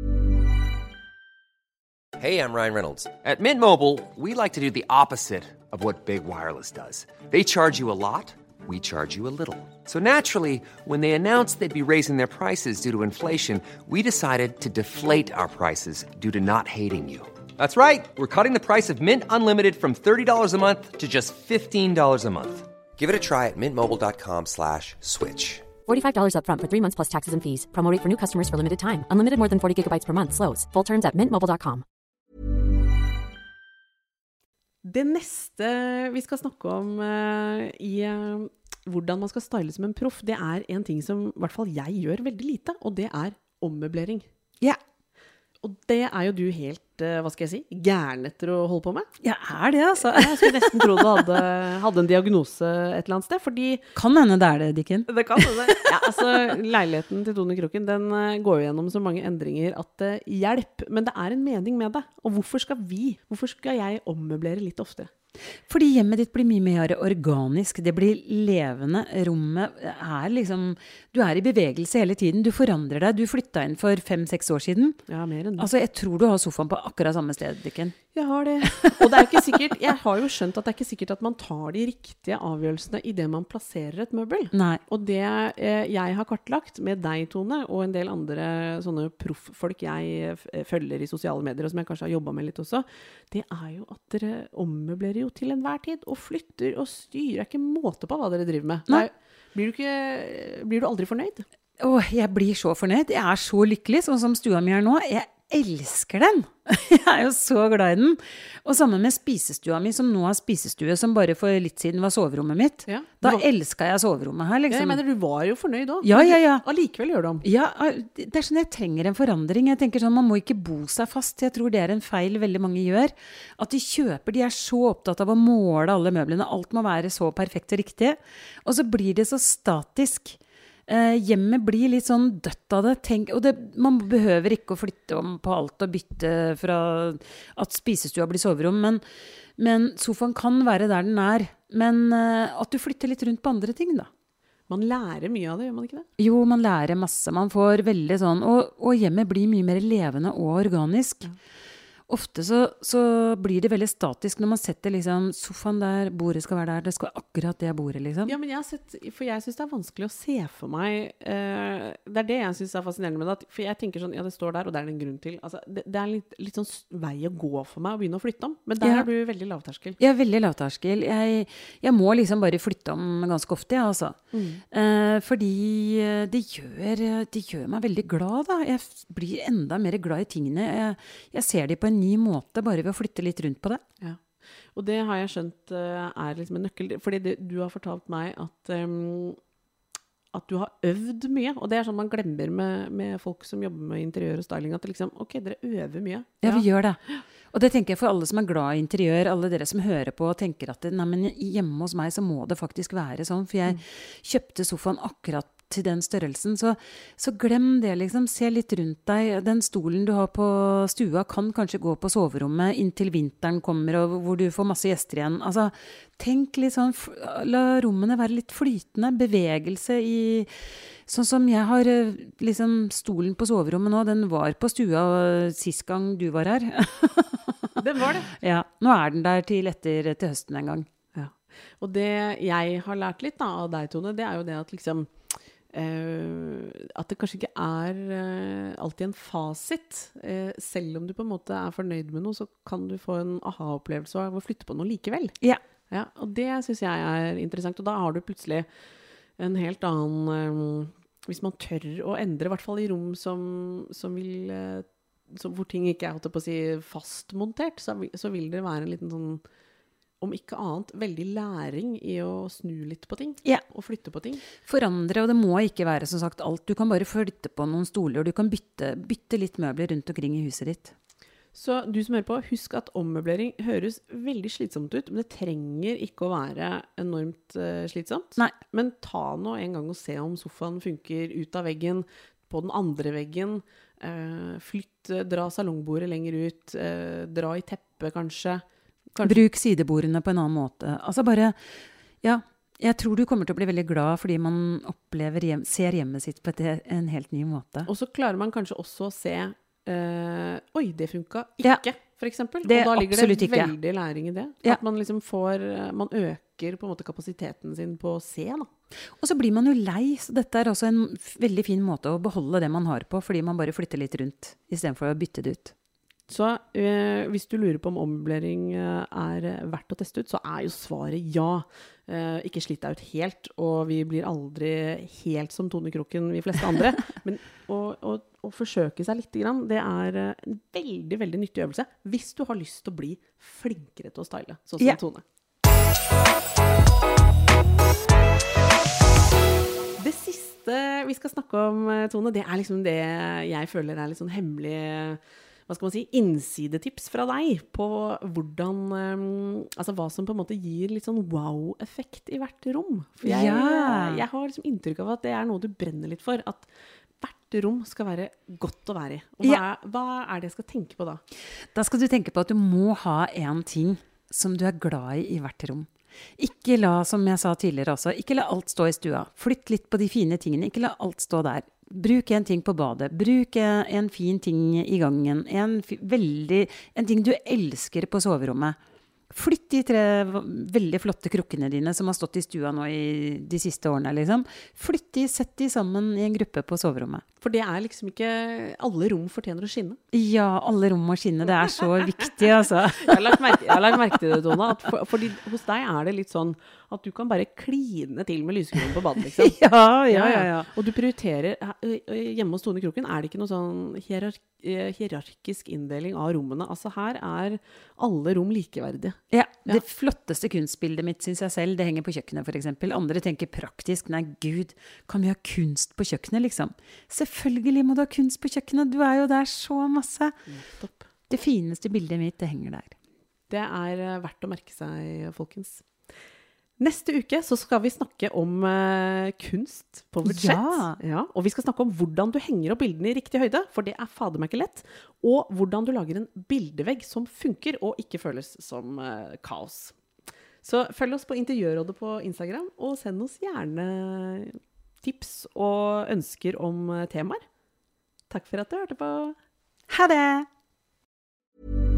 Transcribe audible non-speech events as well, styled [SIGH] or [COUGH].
Hey, I'm Ryan Reynolds. At Mint Mobile, we like to do the opposite of what Big Wireless does. They charge you a lot, we charge you a little. So naturally, when they announced they'd be raising their prices due to inflation, we decided to deflate our prices due to not hating you. That's right. We're cutting the price of Mint Unlimited from $30 a month to just $15 a month. Give it a try at mintmobile.com slash switch. $45 upfront for three months plus taxes and fees. Promo for new customers for limited time. Unlimited more than 40 gigabytes per month. Slows. Full terms at mintmobile.com. Det neste vi skal snakke om uh, i uh, hvordan man skal style som en proff, det er en ting som i hvert fall jeg gjør veldig lite, og det er ommøblering. Ja. Og det er jo du helt, eh, hva skal jeg si, gæren etter å holde på med. Jeg er det, altså. Jeg skulle nesten tro du hadde, hadde en diagnose et eller annet sted, fordi Kan hende det er det, Dikken. det kan hende. [LAUGHS] Ja, altså, leiligheten til Tone Kroken den eh, går jo gjennom så mange endringer at det hjelper. Men det er en mening med det. Og hvorfor skal vi, hvorfor skal jeg ommøblere litt oftere? Fordi hjemmet ditt blir mye mer organisk. Det blir levende. Rommet er liksom Du er i bevegelse hele tiden. Du forandrer deg. Du flytta inn for fem-seks år siden. Ja, mer enn det. Altså, jeg tror du har sofaen på akkurat samme sted, Dikken. Jeg har det. Og det er ikke sikkert, jeg har jo skjønt at det er ikke sikkert at man tar de riktige avgjørelsene idet man plasserer et møbel. Nei. Og det eh, jeg har kartlagt med deg, Tone, og en del andre sånne profffolk jeg følger i sosiale medier, og som jeg kanskje har jobba med litt også, det er jo at dere ommøblerer dere jo til enhver tid, og flytter og styrer. Det er ikke måte på hva dere driver med. Nei. blir, du ikke, blir du aldri fornøyd? Åh, jeg blir så fornøyd. Jeg er så lykkelig, sånn som stua mi er nå. Jeg elsker den! [LAUGHS] Jeg er jo så glad i den. Og sammen med spisestua mi, som nå er spisestue, som bare for litt siden var soverommet mitt. Ja. Da var- elska jeg soverommet her, Ja, liksom. Jeg mener, du var jo fornøyd òg. Ja, ja, ja. Allikevel gjør du om. Ja, det er sånn jeg trenger en forandring. Jeg tenker sånn, Man må ikke bo seg fast. Jeg tror det er en feil veldig mange gjør. At de kjøper De er så opptatt av å måle alle møblene. Alt må være så perfekt og riktig. Og så blir det så statisk. Eh, hjemmet blir litt sånn dødt av det. Tenk, og det, man behøver ikke å flytte om på alt og bytte fra at spisestua blir soverom. Men, men sofaen kan være der den er. Men eh, at du flytter litt rundt på andre ting, da. Man lærer mye av det, gjør man ikke det? Jo, man lærer masse. Man får veldig sånn Og, og hjemmet blir mye mer levende og organisk. Ofte så, så blir det veldig statisk når man setter liksom sofaen der, bordet skal være der, det skal være akkurat det bordet, liksom. Ja, men jeg har sett, for jeg syns det er vanskelig å se for meg uh, Det er det jeg syns er fascinerende med det. at- For jeg tenker sånn, ja, det står der, og det er det en grunn til. Altså, det, det er litt, litt sånn vei å gå for meg å begynne å flytte om. Men der Ja. er du veldig lavterskel. Er veldig lavterskel. Jeg, jeg må liksom bare flytte om ganske ofte, jeg, altså. Eh, fordi eh, det gjør, det gjør meg veldig glad, da. Jeg blir enda mer glad i tingene. Jeg, jeg ser de på en ny måte bare ved å flytte litt rundt på det. Ja. Og det har jeg skjønt eh, er liksom en nøkkel. Fordi det, du har fortalt meg at um, at du har øvd mye. Og det er sånn man glemmer med, med folk som jobber med interiør og styling. At liksom, ok, dere øver mye. Ja, vi gjør det. Og det tenker jeg for alle som er glad i interiør, alle dere som hører på og tenker at det, nei, men hjemme hos meg så må det faktisk være sånn, for jeg kjøpte sofaen akkurat til den størrelsen. Så, så glem det, liksom. Se litt rundt deg. Den stolen du har på stua, kan kanskje gå på soverommet inntil vinteren kommer, og hvor du får masse gjester igjen. Altså, tenk litt sånn La rommene være litt flytende. Bevegelse i Sånn som jeg har eh, liksom stolen på soverommet nå, den var på stua eh, sist gang du var her. [LAUGHS] den var det. ja, Nå er den der til etter til høsten en gang. Ja. Og det jeg har lært litt da, av deg, Tone, det er jo det at liksom At det kanskje ikke er eh, alltid en fasit. Eh, selv om du på en måte er fornøyd med noe, så kan du få en aha-opplevelse av å flytte på noe likevel. Ja. Ja, og det syns jeg er interessant. Og da har du plutselig en helt annen eh, Hvis man tør å endre, i hvert fall i rom som, som vil eh, som, Hvor ting ikke er holdt på å si, fastmontert, så, så vil det være en liten sånn om ikke annet, veldig læring i å snu litt på ting. Yeah. Og flytte på ting. Forandre, og det må ikke være som sagt alt. Du kan bare flytte på noen stoler, du kan bytte, bytte litt møbler rundt omkring i huset ditt. Så du som hører på, husk at ommøblering høres veldig slitsomt ut, men det trenger ikke å være enormt uh, slitsomt. Nei. Men ta nå en gang og se om sofaen funker ut av veggen, på den andre veggen. Uh, flytt, eh, dra salongbordet lenger ut. Uh, dra i teppet, kanskje. Kanskje- Bruk sidebordene på en annen måte. Altså bare Ja. Jeg tror du kommer til å bli veldig glad fordi man hjem, ser hjemmet sitt på et, en helt ny måte. Og så klarer man kanskje også å se øh, Oi, det funka Ja. ikke, for eksempel. Det og da ligger det ikke. veldig læring i det. Ja. At man liksom får eh, Man øker på en måte kapasiteten sin på å se, da. Og så blir man jo lei, så dette er også en veldig fin måte å beholde det man har på, fordi man bare flytter litt rundt istedenfor å bytte det ut. Så eh, hvis du lurer på om ommøblering eh, er verdt å teste ut, så er jo svaret ja. Eh, ikke slitt deg ut helt, og vi blir aldri helt som Tone Kroken, vi fleste andre. [LAUGHS] Men å, å, å forsøke seg lite grann, det er eh, en veldig, veldig nyttig øvelse. Hvis du har lyst til å bli flinkere til å style, sånn som yeah. Tone. Det siste vi skal snakke om, eh, Tone, det er liksom det jeg føler er litt sånn hemmelig hva skal man si, innsidetips fra deg på hvordan eh, Altså hva som på en måte gir litt sånn wow-effekt i hvert rom. For jeg, Ja. jeg har liksom inntrykk av at det er noe du brenner litt for. At hvert rom skal være godt å være i. Og hva, Ja. er, hva er det jeg skal tenke på da? Da skal du tenke på at du må ha én ting som du er glad i i hvert rom. Ikke la, som jeg sa tidligere også, ikke la alt stå i stua. Flytt litt på de fine tingene. Ikke la alt stå der. Bruk en ting på badet. Bruk en, fin ting i gangen. En, veldig, en ting du elsker på soverommet. Flytt de tre veldig flotte krukkene dine som har stått i stua nå i de siste årene, liksom. Flytt de, sett de sammen i en gruppe på soverommet. For det er liksom ikke Alle rom fortjener å skinne. Ja, alle rom må skinne. Det er så viktig, altså. [LAUGHS] Jeg har lagt merke, jeg har lagt merke til det, Dona. At for, fordi hos deg er det litt sånn at du kan bare kline til med lysekronen på badet, [LAUGHS] liksom. Ja, ja, ja. ja. Og du prioriterer ø, ø, Hjemme hos Tone Kroken er det ikke noe sånn hierark, eh, hierarkisk inndeling av rommene. Altså her er alle rom likeverdige. Ja, Det flotteste kunstbildet mitt, syns jeg selv, det henger på kjøkkenet, f.eks. Andre tenker praktisk. Nei, gud, kan vi ha kunst på kjøkkenet, liksom? Selvfølgelig må du ha kunst på kjøkkenet, du er jo der så masse. Nettopp. Det fineste bildet mitt, det henger der. Det er eh, verdt å merke seg, folkens. Neste uke så skal vi snakke om eh, kunst på budsjett. Ja. Og vi skal snakke om hvordan du henger opp bildene i riktig høyde, for det er fader meg ikke lett. Og hvordan du lager en bildevegg som funker og ikke føles som eh, kaos. Så følg oss på Interiørrådet på Instagram, og send oss gjerne tips og ønsker om eh, temaer. Takk for at du hørte på. Ha det!